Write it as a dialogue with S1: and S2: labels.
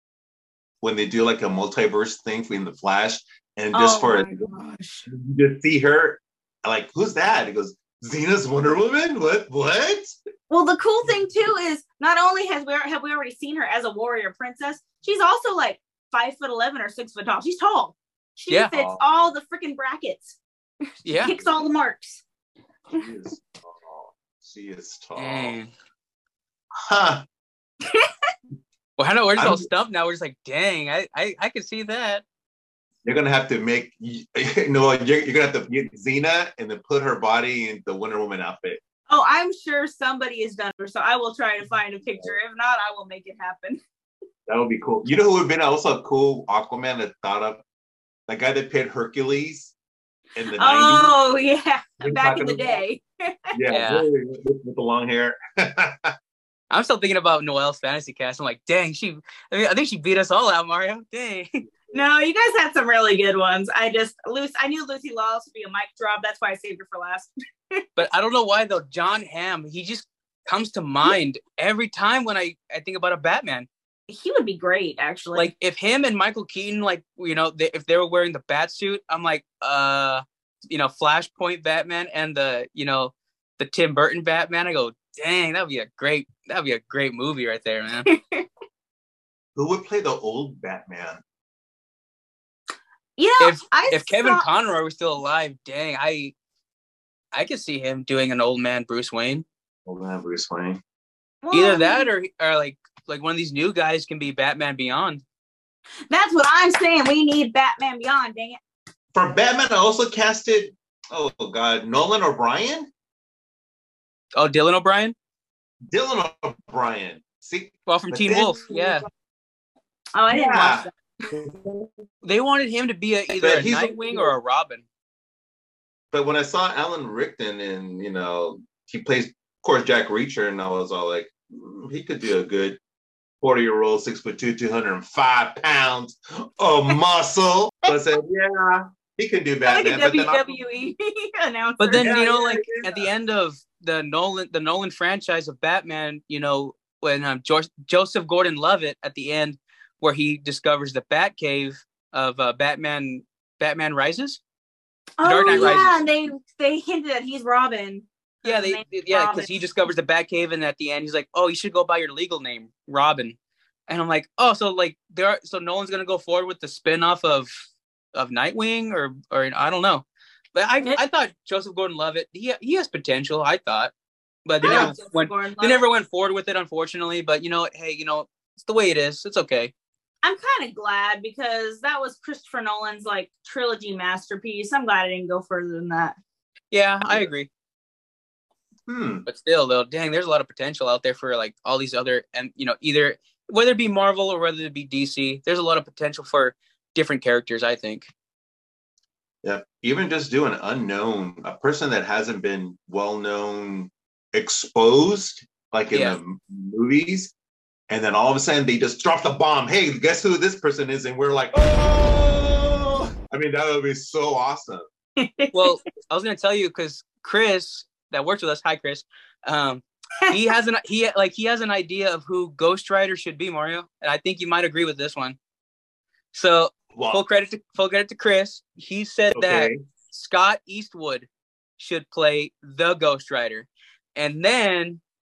S1: when they do like a multiverse thing in the Flash, and just
S2: Oh
S1: for
S2: my gosh.
S1: you just see her, like, who's that? It goes, Xena's Wonder Woman. What? What?
S2: Well, the cool thing too is not only has we have we already seen her as a warrior princess, she's also like five foot eleven or six foot tall. She's tall. She
S3: Yeah.
S2: fits all the freaking brackets.
S3: Yeah.
S2: Kicks all the marks.
S1: She is tall. She is tall.
S3: Dang.
S1: Huh.
S3: Well, I know we're just all
S1: I'm-
S3: stumped now. We're just like, dang, I I, I can see that.
S1: You're gonna have to make you know you're, you're gonna have to get Xena and then put her body in the Wonder Woman outfit.
S2: Oh, I'm sure somebody has done her, so I will try to find a picture. If not, I will make it happen.
S1: That would be cool. You know who would have been also a cool Aquaman that thought of that guy that played Hercules in the 90s?
S2: Oh yeah,
S1: You're
S2: back in the
S1: about-
S2: day.
S1: Yeah,
S3: Yeah.
S1: with, with the long hair.
S3: I'm still thinking about Noel's fantasy cast. I'm like, dang, she. I, mean, I think she beat us all out, Mario. Dang.
S2: No, you guys had some really good ones. I just Lucy, I knew Lucy Lawless would be a mic drop. That's why I saved her for last.
S3: But I don't know why though. John Hamm, he just comes to mind every time when I I think about a Batman.
S2: He would be great, actually.
S3: Like if him and Michael Keaton, like you know, they, if they were wearing the bat suit, I'm like, uh, you know, Flashpoint Batman and the you know the Tim Burton Batman. I go, dang, that'd be a great that'd be a great movie right there, man.
S1: who would play the old Batman?
S2: You know,
S3: if-
S2: I
S3: if Kevin
S2: saw-
S3: Conroy was still alive, dang, I I could see him doing an old man Bruce Wayne.
S1: Old man Bruce Wayne.
S2: Well,
S3: Either that or or like like one of these new guys can be Batman Beyond.
S2: That's what I'm saying. We need Batman Beyond. Dang it.
S1: For Batman, I also casted, oh God, Nolan O'Brien?
S3: Oh, Dylan O'Brien.
S1: Dylan O'Brien. See,
S3: Well, from
S1: But
S3: Teen
S1: then-
S3: Wolf, yeah.
S2: Oh, I didn't
S1: Yeah.
S2: watch that.
S3: They wanted him to be a, either
S1: But
S3: a
S1: he's a-
S3: Nightwing or a Robin.
S1: but when I saw Alan Ritchson and, you know, he plays, of course, Jack Reacher, and I was all like, "Mm, he could do a good 40 year old, six foot two, 205 pounds of muscle. so I said, yeah, he can do
S2: Like a
S1: Batman. But then
S2: WWE announcer.
S3: But then
S1: Yeah,
S3: you know,
S1: yeah,
S3: like
S1: yeah.
S3: at the end of the Nolan the Nolan franchise of Batman, you know, when um, George, Joseph Gordon-Levitt at the end, where he discovers the Batcave, of uh, Batman Batman Rises.
S2: Oh
S3: Dark Knight
S2: yeah,
S3: Rises.
S2: and they they hinted that he's Robin.
S3: Yeah, they yeah because he discovers the Batcave and at the end he's like, oh, you should go by your legal name, Robin. And I'm like, oh, so like there are so no one's gonna go forward with the spin-off of of Nightwing or or I don't know. But I
S2: It-
S3: I thought Joseph Gordon-Levitt he he has potential. I thought, but they never went they never went forward with it, unfortunately. But you know, hey, you know, it's the way it is. It's okay.
S2: I'm kind of glad because that was Christopher Nolan's like trilogy masterpiece. I'm glad I didn't go further than that.
S3: Yeah, I agree.
S1: Hmm.
S3: But still, though, dang, there's a lot of potential out there for like all these other, and you know, either whether it be Marvel or whether it be DC, there's a lot of potential for different characters. I think.
S1: Yeah. Even just do an unknown, a person that hasn't been well known, exposed, like in
S3: Yeah.
S1: the movies, and then all of a sudden they just drop the bomb. Hey, guess who this person is? And we're like, oh! I mean, that would be so awesome.
S3: Well, I was gonna tell you because Chris that works with us, hi Chris, um, he has an he like he has an idea of who Ghost Rider should be, Mario, and I think you might agree with this one. So full credit to full credit to Chris. He said that. Scott Eastwood should play the Ghost Rider, and then